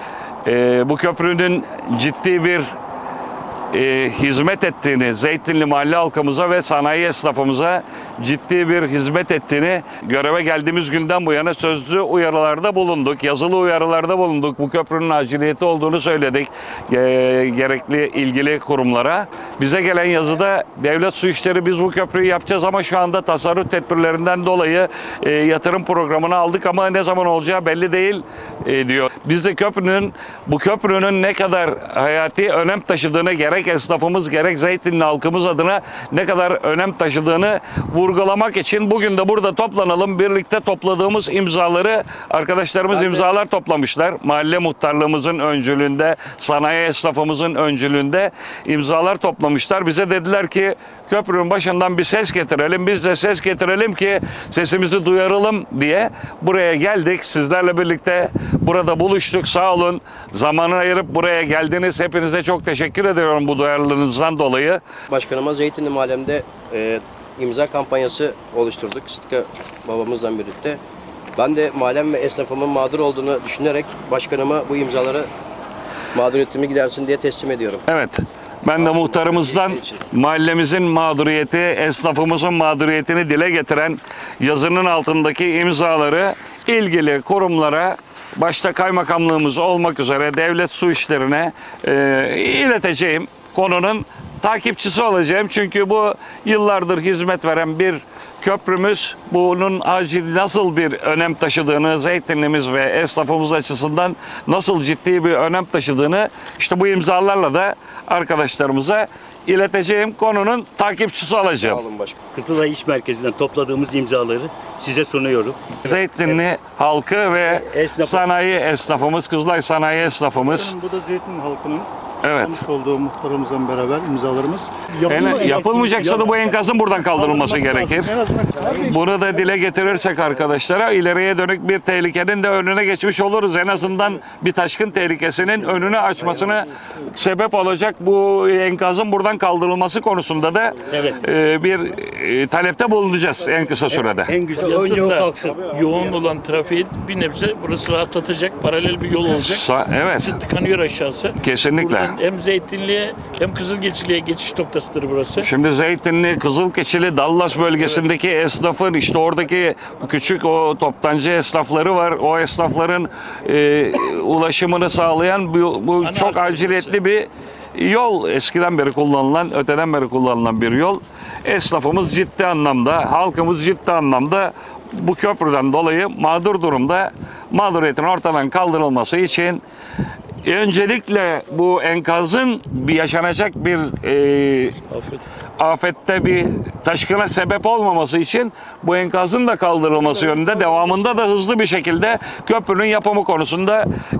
e, bu köprünün ciddi bir e, hizmet ettiğini, Zeytinli mahalle halkımıza ve sanayi esnafımıza ciddi bir hizmet ettiğini göreve geldiğimiz günden bu yana sözlü uyarılarda bulunduk, yazılı uyarılarda bulunduk. Bu köprünün aciliyeti olduğunu söyledik e, gerekli ilgili kurumlara. Bize gelen yazıda devlet su işleri biz bu köprüyü yapacağız ama şu anda tasarruf tedbirlerinden dolayı e, yatırım programını aldık ama ne zaman olacağı belli değil e, diyor. Biz de köprünün bu köprünün ne kadar hayati önem taşıdığını gerek esnafımız gerek Zeytinli halkımız adına ne kadar önem taşıdığını vurgulamak için bugün de burada toplanalım. Birlikte topladığımız imzaları arkadaşlarımız imzalar toplamışlar. Mahalle muhtarlığımızın öncülüğünde, sanayi esnafımızın öncülüğünde imzalar toplamışlar. Bize dediler ki köprünün başından bir ses getirelim. Biz de ses getirelim ki sesimizi duyaralım diye buraya geldik. Sizlerle birlikte burada buluştuk. Sağ olun. Zamanı ayırıp buraya geldiniz. Hepinize çok teşekkür ediyorum bu duyarlılığınızdan dolayı. Başkanıma Zeytinli Mahallem'de e, imza kampanyası oluşturduk Sıtkı babamızla birlikte. Ben de mahallem ve esnafımın mağdur olduğunu düşünerek başkanıma bu imzaları mağduriyetimi gidersin diye teslim ediyorum. Evet. Ben de muhtarımızdan mahallemizin mağduriyeti, esnafımızın mağduriyetini dile getiren yazının altındaki imzaları ilgili kurumlara başta kaymakamlığımız olmak üzere devlet su işlerine e, ileteceğim. Konunun takipçisi olacağım. Çünkü bu yıllardır hizmet veren bir köprümüz bunun acil nasıl bir önem taşıdığını Zeytinlimiz ve esnafımız açısından nasıl ciddi bir önem taşıdığını işte bu imzalarla da arkadaşlarımıza ileteceğim konunun takipçisi Sağ olacağım. olun başkanım. Kızılay İş Merkezi'nden topladığımız imzaları size sunuyorum. Zeytinli halkı ve Esnafı. sanayi esnafımız, Kızılay sanayi esnafımız. Bu da Zeytin halkının Evet. yapmış olduğu muhtarımızla beraber imzalarımız. En- yapılmayacaksa da bu enkazın buradan kaldırılması gerekir. En azından Bunu da dile getirirsek arkadaşlara ileriye dönük bir tehlikenin de önüne geçmiş oluruz. En azından bir taşkın tehlikesinin önünü açmasına sebep olacak bu enkazın buradan kaldırılması konusunda da Evet. e, bir e, talepte bulunacağız en kısa sürede. En güzel önce o Aslında yoğun olan trafiği bir nebze burası rahatlatacak paralel bir yol olacak. Sa- evet. Tıkanıyor aşağısı. Kesinlikle. Buradan hem Zeytinli'ye hem Kızılgeçili'ye geçiş noktasıdır burası. Şimdi Zeytinli, Kızılkeçili, Dallas bölgesindeki esnafın işte oradaki küçük o toptancı esnafları var. O esnafların e, ulaşımını sağlayan bu, bu Ana çok arter aciliyetli bir yol. Eskiden beri kullanılan, öteden beri kullanılan bir yol. Esnafımız ciddi anlamda, halkımız ciddi anlamda bu köprüden dolayı mağdur durumda. Mağduriyetin ortadan kaldırılması için öncelikle bu enkazın bir yaşanacak bir e, afette bir taşkına sebep olmaması için bu enkazın da kaldırılması yönünde devamında da hızlı bir şekilde köprünün yapımı konusunda